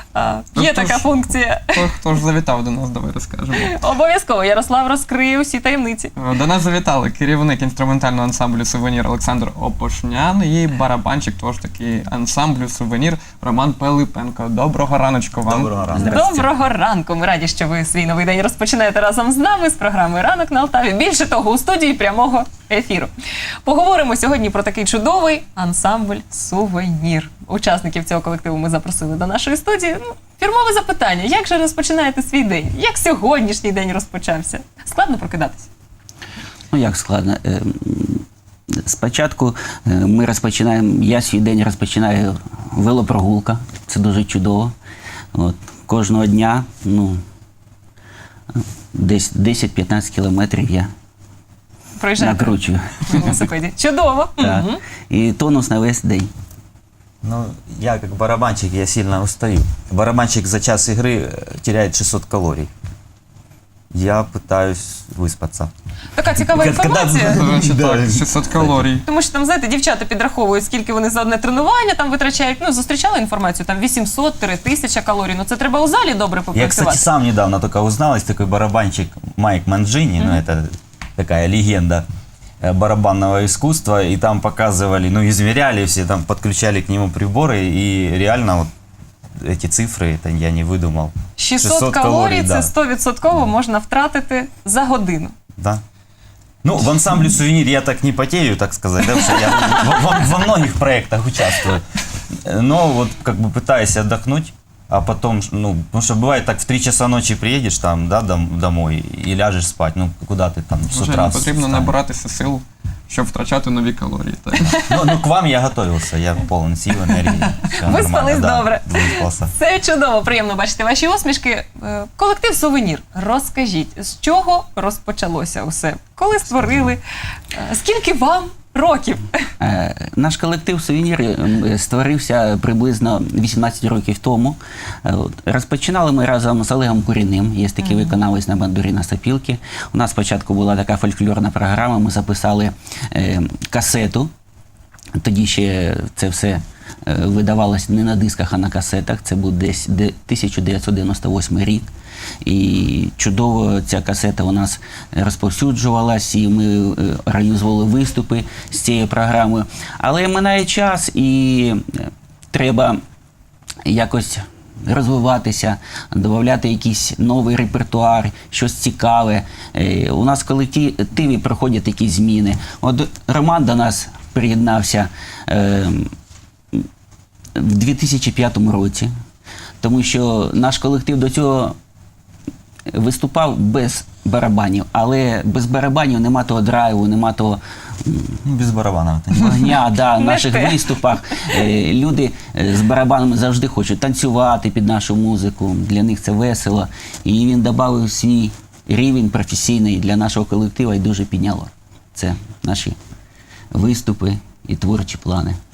Ну, Є хто така ж- функція. Хто, хто ж завітав до нас, давай розкажемо. Обов'язково Ярослав розкриє усі таємниці. До нас завітали керівник інструментального ансамблю сувенір Олександр Опошнян і барабанчик теж такий ансамблю сувенір Роман Пилипенко. Доброго раночку вам. Доброго ранку. Доброго ранку. Ми раді, що ви свій новий день розпочинаєте разом з нами з програми Ранок на Алтаві. Більше того, у студії прямого ефіру. Поговоримо сьогодні про такий чудовий ансамбль сувенір. Учасників цього колективу ми запросили до нашої студії. Ну, Фірмове запитання: як же розпочинаєте свій день? Як сьогоднішній день розпочався? Складно прокидатися. Ну як складно. Е, Спочатку е, ми розпочинаємо, я свій день розпочинаю велопрогулка. Це дуже чудово. От, кожного дня, ну, десь 10-15 кілометрів я Проїжджаєте накручую. на велосипеді. Чудово. Так. Мгм. І тонус на весь день. Ну, я как барабанщик, я сильно устаю. Барабанщик за час игры э, теряет 600 калорий я пытаюсь выспаться. Така цікава Як- інформація. Так, 600 калорій. Тому що там, знаєте, дівчата підраховують, скільки вони за одне тренування там витрачають. Ну, зустрічали інформацію, там 800 тисяча калорій. Ну це треба у залі добре Я, кстати, сам недавно только узнал, есть такой барабанчик Майк Манджини, ну это такая легенда э, барабанного искусства, и там показывали, ну измеряли все, там подключали к нему приборы, и реально вот эти цифры, это я не выдумал. 600, 600 калорій да. це 100% можно втратити за годину. Да. Ну, в ансамбле «Сувенир» я так не потею, так сказать, да, что я во, во, во многих проектах участвую. Но вот как бы пытаюсь отдохнуть, а потом, ну, потому что бывает так, в 3 часа ночи приедешь там, да, дом, домой і ляжеш спать, ну, куда ты там с утра ну, не потрібно встань? сил, щоб втрачати нові калорії. Так? Ну, ну, к вам я готовился, я полон сил, енергії. все Ви нормально, да, добре. Все чудово, приємно бачити ваші усмішки. Е, колектив сувенір. Розкажіть, з чого розпочалося все? Коли створили? Е, скільки вам років? Е, Наш колектив сувенір е, створився приблизно 18 років тому. Е, Розпочинали ми разом з Олегом Куріним. Є такий виконавець на бандурі на сапілки. У нас спочатку була така фольклорна програма. Ми записали е, касету. Тоді ще це все е, видавалось не на дисках, а на касетах. Це був десь 1998 рік. І чудово ця касета у нас розповсюджувалась, і ми е, організували виступи з цією програмою. Але минає час і е, треба якось розвиватися, додати якийсь новий репертуар, щось цікаве. У нас в колективі проходять якісь зміни. От Роман до нас приєднався е, в 2005 році, тому що наш колектив до цього виступав без барабанів, але без барабанів нема того драйву, нема того Ну, без не вогня да, в наших те. виступах. Е, Люди е, з барабанами завжди хочуть танцювати під нашу музику. Для них це весело. І він додав свій рівень професійний для нашого колективу і дуже підняло. Це наші виступи і творчі плани.